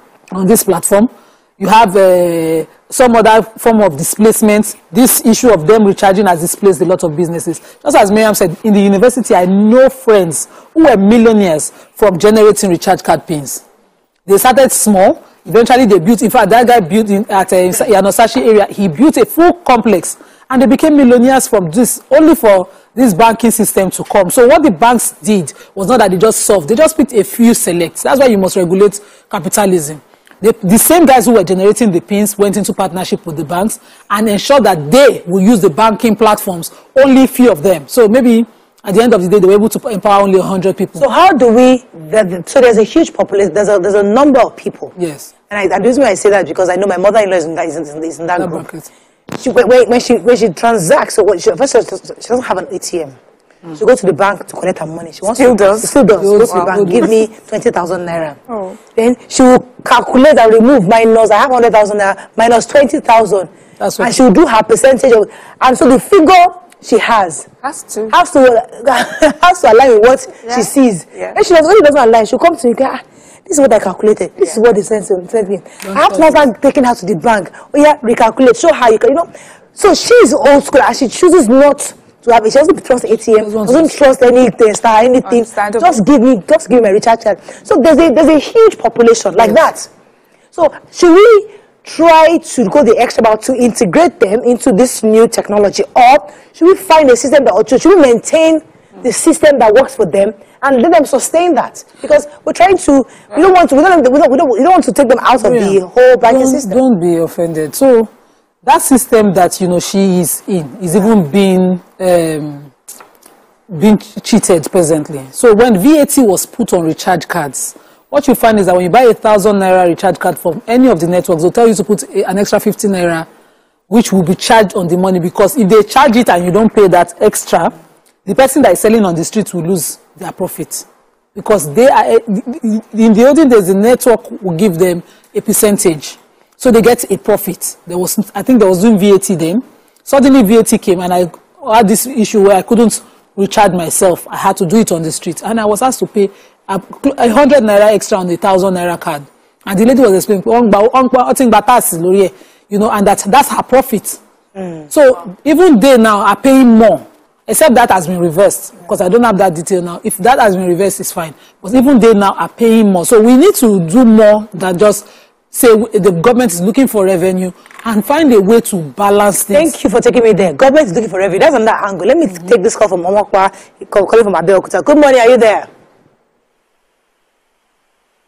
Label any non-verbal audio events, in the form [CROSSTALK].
on this platform. You have uh, some other form of displacement. This issue of them recharging has displaced a lot of businesses. Just as Miriam said, in the university, I know friends who were millionaires from generating recharge card pins. They started small. Eventually, they built. In fact, that guy built in, at uh, Yanosashi area. He built a full complex, and they became millionaires from this. Only for this banking system to come. So what the banks did was not that they just solved. They just picked a few selects. That's why you must regulate capitalism. The, the same guys who were generating the pins went into partnership with the banks and ensured that they will use the banking platforms. Only few of them. So maybe at the end of the day, they were able to empower only 100 people. So how do we? So there's a huge population. There's a there's a number of people. yes. And I, the reason why I say that because I know my mother-in-law is in that, is in, is in that That group. bracket. She, when, when she when she transacts, so what she, first she doesn't have an ATM. She goes to the bank to collect her money. She wants Still to, does? She still does. She goes to the bank. Give me twenty thousand naira. Oh. Then she will calculate and remove minus. I have hundred thousand naira minus twenty thousand. That's what- And she will do her percentage of. And so the figure she has Has to. has to [LAUGHS] has to align with what Yeah. she sees. Yeah. If she doesn't, when she doesn't align, she'll come to you. and Ah, this is what I calculated. This is what they sent, sent me. I have to now start taking her to the bank. Oh yeah, recalculate. Show her you can. You know, So she's old school and she chooses not to have it. She doesn't trust ATM, Doesn't doesn't trust anything, star, anything. Just give me, just give me a recharge card. So there's a there's a huge population like that. So should we try to go the extra mile to integrate them into this new technology, or should we find a system that, or should we maintain the system that works for them and let them sustain that? Because we're trying to, we don't want to, we don't, we don't, we don't, we don't want to take them out of Yeah. the whole banking don't, system. don't be offended. So that system that you know she is in is even being um, being cheated presently. So when VAT was put on recharge cards, what you find is that when you buy a thousand naira recharge card from any of the networks, they'll tell you to put a, an extra 50 naira, which will be charged on the money. Because if they charge it and you don't pay that extra, the person that is selling on the street will lose their profit. Because they are in the olden days the network will give them a percentage so they get a profit. There was i think there was doing vat then. Suddenly vat came and i had this issue where i couldn't recharge myself. I had to do it on the street. And i was asked to pay a a hundred naira extra on the thousand naira card. And the lady was explaining you know and that that's her profit. So even they now are paying more except that has been reversed. Because I don't have that detail now. If that has been reversed, it's fine. But even they now are paying more. So we need to do more than just say the government is looking for revenue and find a way to balance things. Thank you for taking me there. Government is looking for revenue. That's another angle. Let me mm-hmm. take this call from Omokwa, call- calling from Abeokuta. Good morning, are you there?